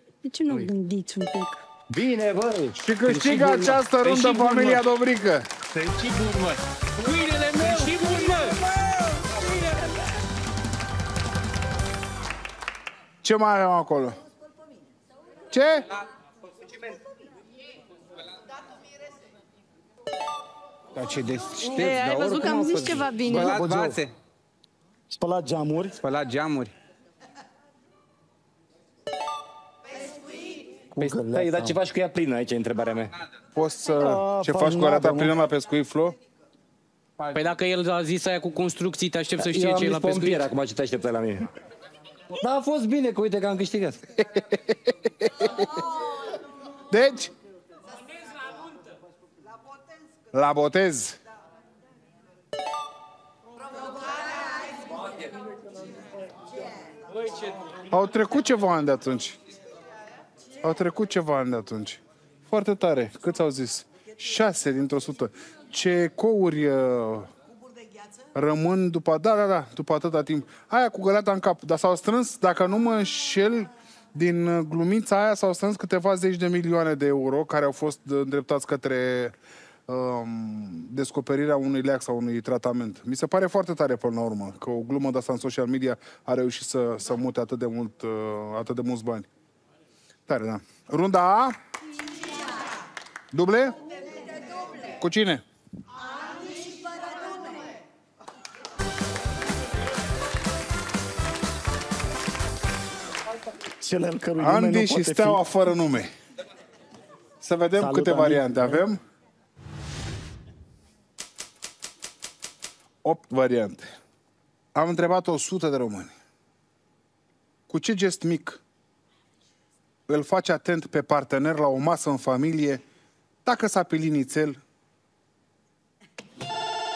De ce nu gândiți un pic? Bine, băi! Și câștigă această rundă familia Dobrică. Câinele meu și bun, mă! Ce mai avem acolo? Ce? Dar ce deștept, E, ai dar văzut că oricum am a zis fost ceva bine. Spălat Bravo, Geo. vase, Spăla geamuri. spălat geamuri. Păi stai, dar ce faci cu ea plină? Aici e întrebarea mea. Poți să... A, Ce fac faci cu nada, arata mă. plină la pescuit, Flo? Păi dacă el a zis aia cu construcții, te aștept să știe Eu am ce e zis la pescuit. pompier acum ce te așteptai la mine. Da, a fost bine, că uite că am câștigat. Deci? La botez. Au trecut ceva ani de atunci. Au trecut ceva ani de atunci. Foarte tare. Câți au zis? Șase dintr-o sută. Ce couri uh, rămân după... Da, da, da, după atâta timp. Aia cu găleata în cap. Dar s-au strâns, dacă nu mă înșel, din uh, glumița aia s-au strâns câteva zeci de milioane de euro care au fost uh, îndreptați către um, descoperirea unui leac sau unui tratament. Mi se pare foarte tare până la urmă că o glumă de asta în social media a reușit să, să mute atât de, mult, uh, atât de mulți bani. Tare, da. Runda A. Duble? Cu cine? Cele al cărui nume nu Andy și poate Steaua fi. fără nume. Să vedem Salut, câte Andy. variante avem. 8 variante. Am întrebat 100 de români. Cu ce gest mic îl face atent pe partener la o masă în familie dacă s-a pilit nițel